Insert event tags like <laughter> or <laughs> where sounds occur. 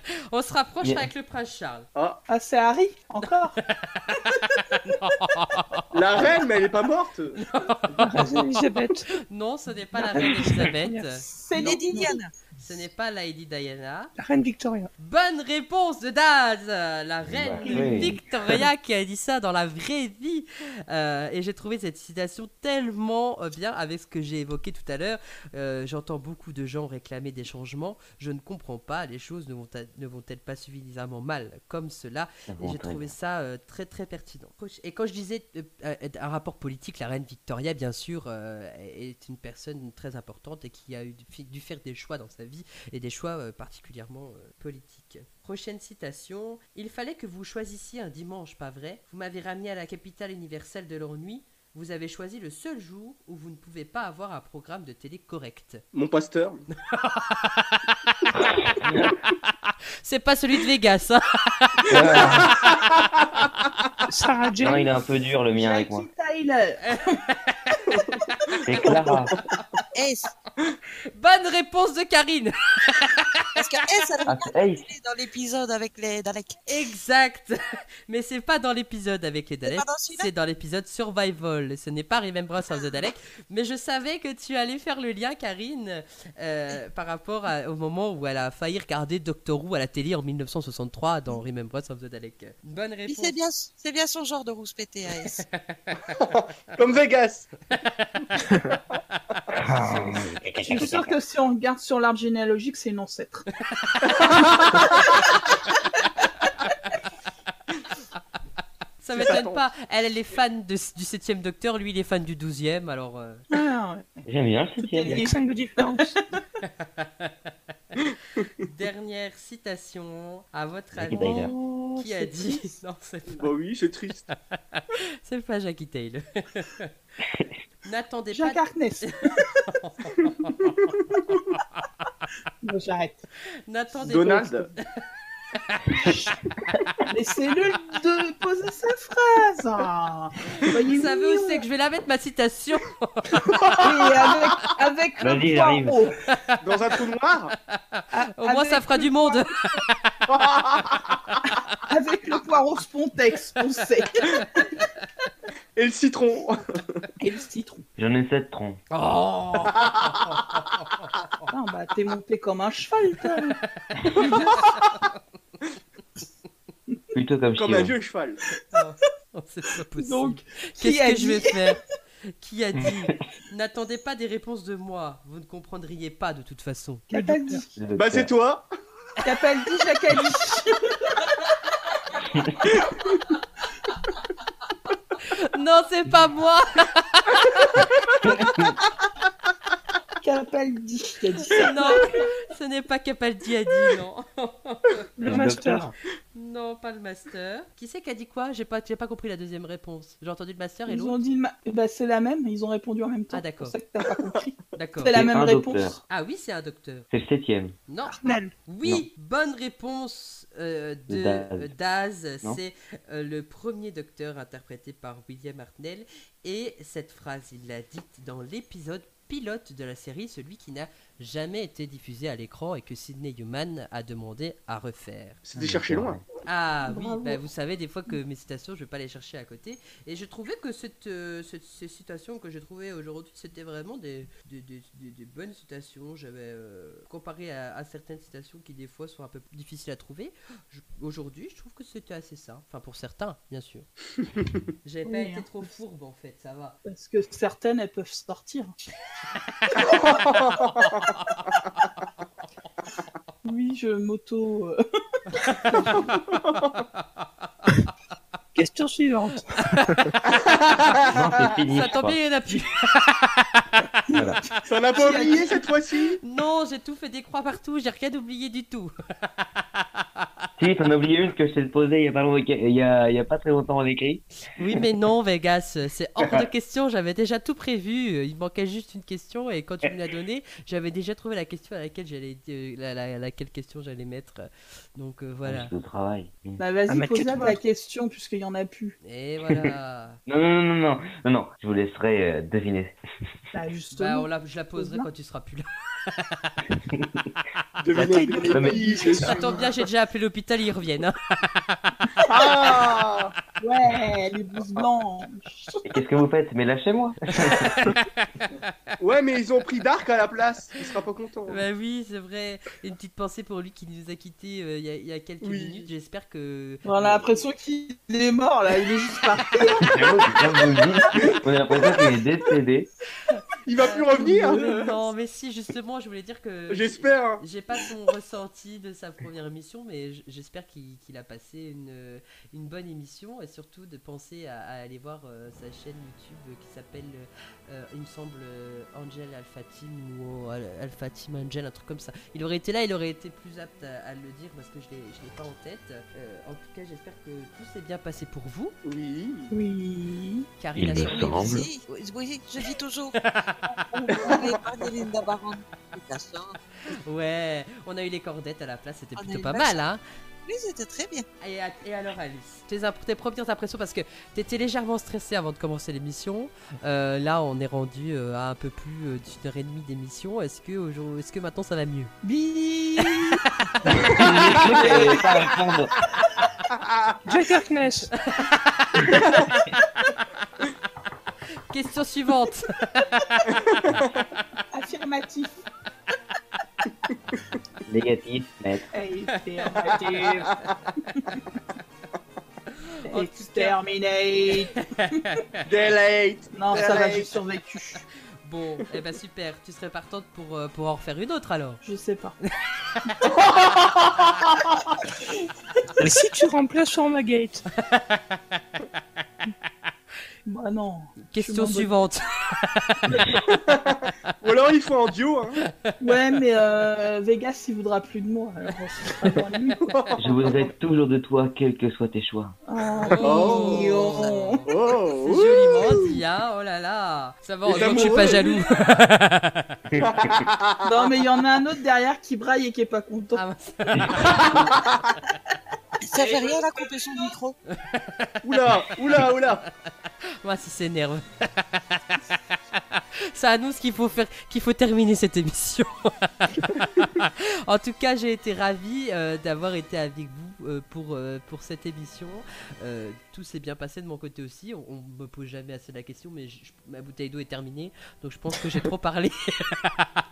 on se rapproche Yeah. avec le prince Charles. Ah, Ah c'est Harry encore. la reine, mais elle est pas morte. Reine Ah, Elisabeth. Non, ce n'est pas la reine Elisabeth. C'est Non. Lady Lady Diana. Diana. Ce n'est pas Lady Diana. Reine Victoria. Bonne réponse de Daz, euh, la reine Bah oui. Victoria qui a dit ça dans la vraie vie. Euh, et j'ai trouvé cette citation tellement euh, bien avec ce que j'ai évoqué tout à l'heure. Euh, J'entends beaucoup de gens réclamer des changements. Je ne comprends pas. Les choses ne vont- ne vont-elles pas suffisamment mal comme cela et <laughs> j'ai trouvé ça euh, très très pertinent. Coach- Et quand je disais euh, euh, un rapport politique, la reine Victoria, bien sûr, euh, est une personne très importante et qui a eu, dû- dû faire des choix dans sa vie vie et des choix euh, particulièrement euh, politiques. Prochaine citation. Il fallait que vous choisissiez un dimanche, pas vrai Vous m'avez ramené à la capitale universelle de l'ennui. Vous avez choisi le seul jour où vous ne pouvez pas avoir un programme de télé correct. Mon pasteur. C'est pas celui de Vegas, hein <laughs> Sarah Jane. Non, Ah, il est un peu dur le mien avec moi. Jackie Tyler. C'est Clara. S. Bonne réponse de Karine Parce que S, elle Ah, c'est Ace. est dans l'épisode avec les Daleks. Exact <laughs> Mais c'est pas dans l'épisode avec les Daleks, pas dans celui-là c'est dans l'épisode Survival. Ce n'est pas Remembrance of the Daleks, mais je savais que tu allais faire le lien, Karine, euh, par rapport à- au moment où elle a failli regarder Doctor Who à la télé en 1963 dans Remembrance of the Daleks. Bonne Puis réponse. C'est bien, c'est bien son genre de rousse pété à S. Comme Vegas. Ah, Je suis sûr que si on regarde sur l'arbre généalogique, c'est une ancêtre. Ça Ça m'étonne tombe. pas. Elle, elle est fan de- du 7 Docteur, lui, il est fan du 12e, alors... euh, Ah, ouais. J'aime bien le Il y septième. a cinq de différence. Dernière citation, à votre Jackie avis, Taylor. qui a dit... <laughs> Non, c'est pas... Bah oui, c'est triste. C'est pas Jackie Taylor. N'attendez pas... Jacques Harkness. <laughs> Bon, J'arrête. N'attendez Donald. Laissez-le de poser sa phrase. Ah. Soyez Vous savez où mignons. c'est que je vais la mettre ma citation Et avec, avec Vas-y, le j'arrive. poireau. Dans un trou noir. A- Au moins avec- ça fera du monde Avec le poireau spontex, on sait. Et le citron. Et le citron. J'en ai sept troncs. <laughs> Oh Ah, bah, t'es monté comme un cheval, toi. Plutôt comme Comme un Chiron. vieux cheval. Oh, C'est pas possible. Donc, qui Qu'est-ce a que je vais dit faire Qui a dit N'attendez pas des réponses de moi, vous ne comprendriez pas de toute façon. Qu'a-t-elle dit Le Bah c'est docteur. toi. T'appelles dit Jacques Ali. Non, c'est pas <laughs> moi Capaldi qui a dit ça. Non, ce n'est pas Capaldi a dit, non. Le Le master. Non, pas le master. Qui c'est qui a dit quoi J'ai pas, j'ai pas compris la deuxième réponse. J'ai entendu le master et Ils l'autre. ont dit, le ma- bah, c'est la même, ils ont répondu en même temps. Ah, d'accord. C'est pour ça que t'as pas compris. D'accord. C'est la C'est même un réponse. docteur. Ah oui, c'est un docteur. C'est le septième. Non. Nel. Oui, bonne réponse euh, de Daz. euh, Daz. Non. C'est euh, le premier docteur interprété par William Hartnell. Et cette phrase, il l'a dite dans l'épisode pilote de la série, celui qui n'a jamais été diffusé à l'écran et que Sidney Human a demandé à refaire. C'était chercher loin. Ah Bravo. oui, bah, vous savez des fois que mes citations, je vais pas les chercher à côté. Et je trouvais que cette, euh, cette- ces citations que j'ai trouvées aujourd'hui, c'était vraiment des, des, des- des- des bonnes citations. J'avais euh, comparé à, à certaines citations qui des fois sont un peu plus difficiles à trouver. je- Aujourd'hui, je trouve que c'était assez ça. Enfin, pour certains, bien sûr. J'ai pas Oui, été hein. trop fourbe en fait, ça va. Parce que certaines, elles <laughs> peuvent sortir. oui, je m'auto. euh, <laughs> Question suivante. Non, c'est fini. Ah, ça je tombe crois. bien, il y en a plus. Voilà. Ça n'a pas oublié cette fois-ci. Non, j'ai tout fait des croix partout, j'ai rien oublié du tout. Si, t'en as oublié une que je t'ai posée il y a pas longtemps- il y a, il y a pas très longtemps avec Eric. Oui, mais non, Vegas, euh, c'est hors <laughs> de question. J'avais déjà tout prévu. Euh, Il manquait juste une question et quand tu me l'as donnée, j'avais déjà trouvé la question à laquelle j'allais, euh, la, la- laquelle question j'allais mettre. Donc euh, voilà. Je travaille. Mm. Bah, Ah, vas-y, mais pose-la tais-toi. la question, puisqu'il y en a plus. Ah, Et <laughs> voilà. Non, non, non, non, non, non, non, je vous laisserai euh, deviner. Bah, Bah, justement. on la, je la poserai quand tu seras plus là. Bah, Devinez taille bien de- qui je suis. Ça tombe bien, j'ai déjà appelé l'hôpital, ils reviennent. hein. Ah Ouais, les blouses blanches. Et Qu'est-ce que vous faites Mais lâchez-moi Ouais, mais ils ont pris Dark à la place. Il sera pas content. Bah oui, c'est vrai. Une petite pensée pour lui qui nous a quittés euh, il y, a- il y a quelques Oui. minutes. J'espère que. On a l'impression qu'il est mort, là. Il est juste parti. J'avoue que quand vous le dites, On a l'impression qu'il est décédé. Il va plus revenir Euh, Non, mais si, justement, je voulais dire que. J'espère hein. J'ai pas <laughs> son ressenti de sa première émission, mais j- j'espère qu'il qu'il a passé une, une bonne émission et surtout de penser à, à aller voir euh, sa chaîne YouTube euh, qui s'appelle, euh, euh, il me semble, euh, Angel Alpha Team ou euh, Al- Alpha Team Angel, un truc comme ça. Il aurait été là, il aurait été plus apte à, à le dire parce que je l'ai je l'ai pas en tête. Euh, en tout cas, j'espère que tout s'est bien passé pour vous. <laughs> Oui. Oui. Car Il a me survécu. semble. Si, oui, oui, je vis toujours. On va épargner Linda Baron. C'est la chance. Ouais, on a eu les cordettes à la place, c'était On a plutôt eu pas vachement- mal, hein. Oui, c'était très bien. Et, à- et alors Alice, tes, imp- tes premières impressions parce que t'étais légèrement stressée avant de commencer l'émission. Euh, là, on est rendu euh, à un peu plus euh, d'une heure et demie d'émission. Est-ce que aujourd'hui- est-ce que maintenant ça va mieux Bi Euh, pas répondre. Jack Harkness. Question suivante. Affirmatif. Négatif, maître. Affirmatif. En tout cas- Exterminate. Delete Non, ça va, j'ai survécu. <laughs> bon, eh ben super. Tu serais partante pour euh, pour en refaire une autre alors Je sais pas. Et si tu remplaces Formagate Bah non. Question m'en vais. suivante. Ou alors il faut en duo, hein Ouais, mais euh, Vegas, il voudra plus de moi. Alors, c'est pas vraiment lui. Je voudrais toujours de toi, quels que soient tes choix. Oh, mignon. C'est <laughs> Oh ouh. joliment dit, hein. Oh là là. Ça va, Les heureusement que je suis pas amoureux. jaloux. <laughs> Non, mais il y en a un autre derrière qui braille et qui est pas content. <laughs> Ah, mince. Ça fait rien la couper son micro. Oula Oula Oula <laughs> Moi, si c'est nerveux. Ça annonce qu'il faut faire, qu'il faut terminer cette émission. <laughs> en tout cas, j'ai été ravi euh, d'avoir été avec vous euh, pour euh, pour cette émission. Euh, tout s'est bien passé de mon côté aussi. On, on me pose jamais assez la question, mais je- je- ma bouteille d'eau est terminée, donc je pense que j'ai trop parlé.